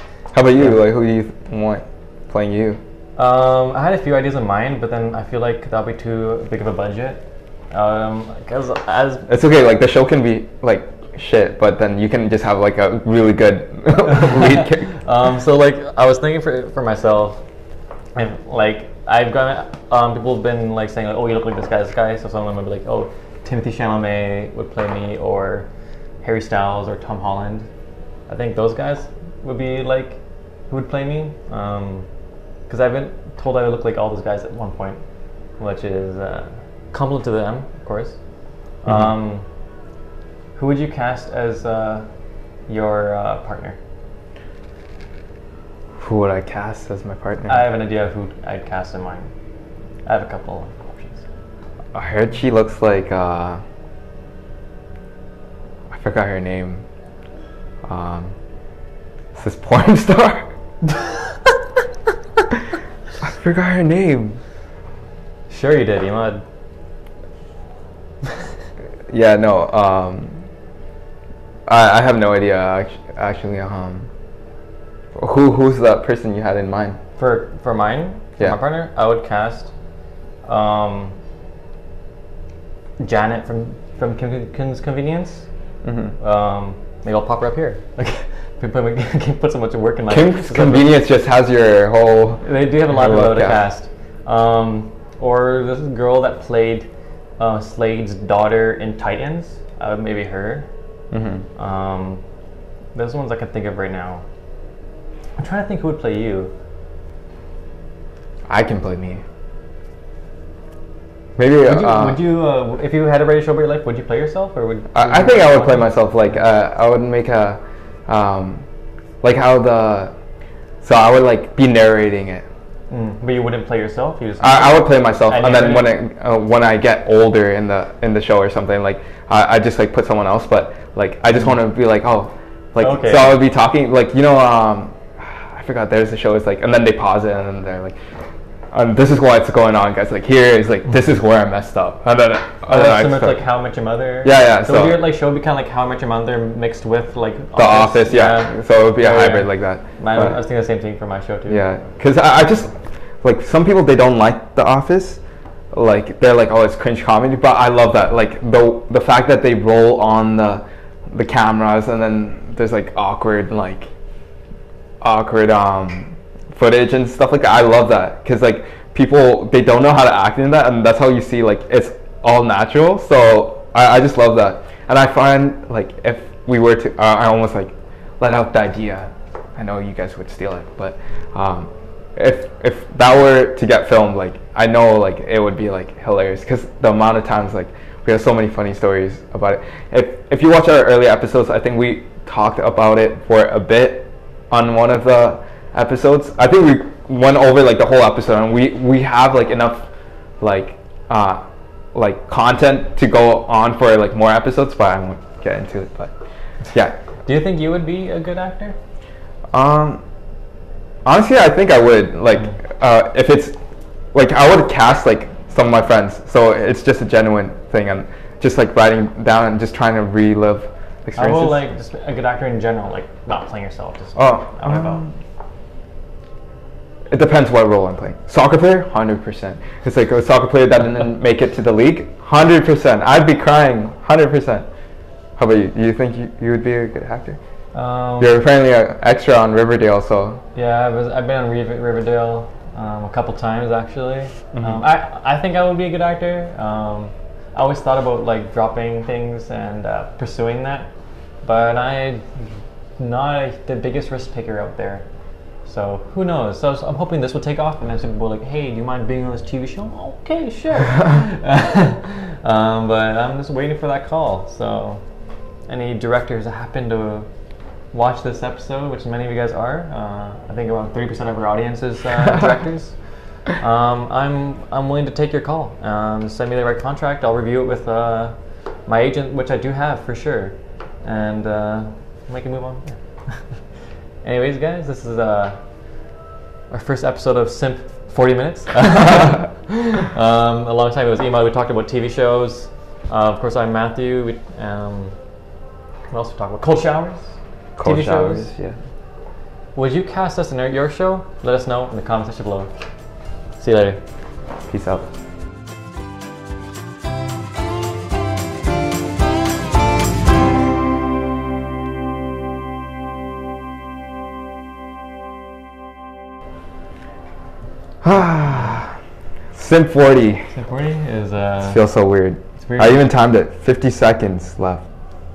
about you? Like, who do you want playing you? Um, I had a few ideas in mind, but then I feel like that'll be too big of a budget. Um, because as It's okay. Like the show can be like shit, but then you can just have like a really good lead character. um, so like I was thinking for for myself, like I've got um, people have been like saying like, oh you look like this guy, this guy. So some of them would be like, oh Timothy Chalamet would play me, or Harry Styles, or Tom Holland. I think those guys would be like who would play me. Because I've been told I would look like all those guys at one point, which is uh, compliment to them, of course. Um, who would you cast as uh, your uh, partner? Who would I cast as my partner? I have an idea of who I'd cast in mine. I have a couple of options. I heard she looks like uh I forgot her name. Um is this porn star? I forgot her name. Sure, you did, Emad. Yeah, no, um I, I have no idea act- actually um who who's that person you had in mind? For for mine, for Yeah. my partner, I would cast um, Janet from from Kim- Kim's Convenience. Mm-hmm. Um, maybe I'll pop her up here. Like, put, put, so much work in my. Kim's Convenience just has your whole They do have a lot of to cast. Um, or this girl that played uh, Slade's daughter in Titans. Uh, maybe her. Mhm. Um, those ones I can think of right now. I'm trying to think who would play you. I can play me. Maybe Would you, uh, would you uh, if you had a radio show about your life, would you play yourself or would? I, I think I would play myself. Like uh, I would make a, um, like how the, so I would like be narrating it, Mm, but you wouldn't play yourself. You just I, I would play myself, And and, then when I, uh, when I get older in the in the show or something, like I, I just like put someone else. But like I just want to be like, oh, like Okay. so I would be talking like you know um, I forgot there's a show. It's like and then they pause it and then they're like. Um, this is what's going on, guys. Like here is like this is where I messed up, and then, and Oh, then I similar to like How Much Your Mother. Yeah, yeah, So, so- your like show would be kind of like How Met Your Mother mixed with like the office, yeah. So it would be a Oh, yeah. hybrid like that. My, But- I was thinking the same thing for my show too. Yeah, because I, I just like some people they don't like The Office, like they're like, oh, it's cringe comedy. But I love that, like the the fact that they roll on the the cameras and then there's like awkward like awkward um footage and stuff like that. I love that because like people they don't know how to act in that, and that's how you see like it's all natural. So I, I just love that, and I find like if we were to, uh, I almost like let out the idea. I know you guys would steal it, but um, if if that were to get filmed, like I know like it would be like hilarious because the amount of times like we have so many funny stories about it. If if you watch our early episodes, I think we talked about it for a bit on one of the episodes. I think we went over like the whole episode, and we we have like enough like uh like content to go on for like more episodes, but I won't get into it. But yeah, Do you think you would be a good actor? um, honestly, I think I would like uh, if it's like I would cast like some of my friends, so it's just a genuine thing, and just like writing down and just trying to relive I experiences. will like just a good actor in general, like not playing yourself, just Oh, out and about. um, it depends what role I'm playing. Soccer player, hundred percent. It's like a soccer player that didn't make it to the league, hundred percent. I'd be crying, hundred percent. How about you? Do you think you, you would be a good actor? Um, You're apparently an extra on Riverdale, so Yeah, I was, I've been on Riv- Riverdale um, a couple times actually. Mm-hmm. Um, I, I think I would be a good actor. I always thought about like dropping things and uh, pursuing that, but I'm not the biggest risk taker out there. So who knows? So, I'm hoping this will take off, and then some people are like, "Hey, do you mind being on this TV show?" Okay, sure. um, but I'm just waiting for that call. So, any directors that happen to watch this episode, which many of you guys are, uh, I think around 30% of our audience is uh, directors. Um, I'm I'm willing to take your call. Um, send me the right contract. I'll review it with uh, my agent, which I do have for sure, and uh, we can move on. Anyways, guys, this is uh, our first episode of Simp 40 Minutes. um, alongside with Ema, we talked about TV shows. Uh, of course, I'm Matthew. We, um, what else we talk about? Cold showers. cold TV showers. shows. Yeah. Would you cast us in your show? Let us know in the comment section below. See you later. Peace out. Sim 40 Sim 40 is uh, feels so weird. it's weird. I even timed it. 50 seconds left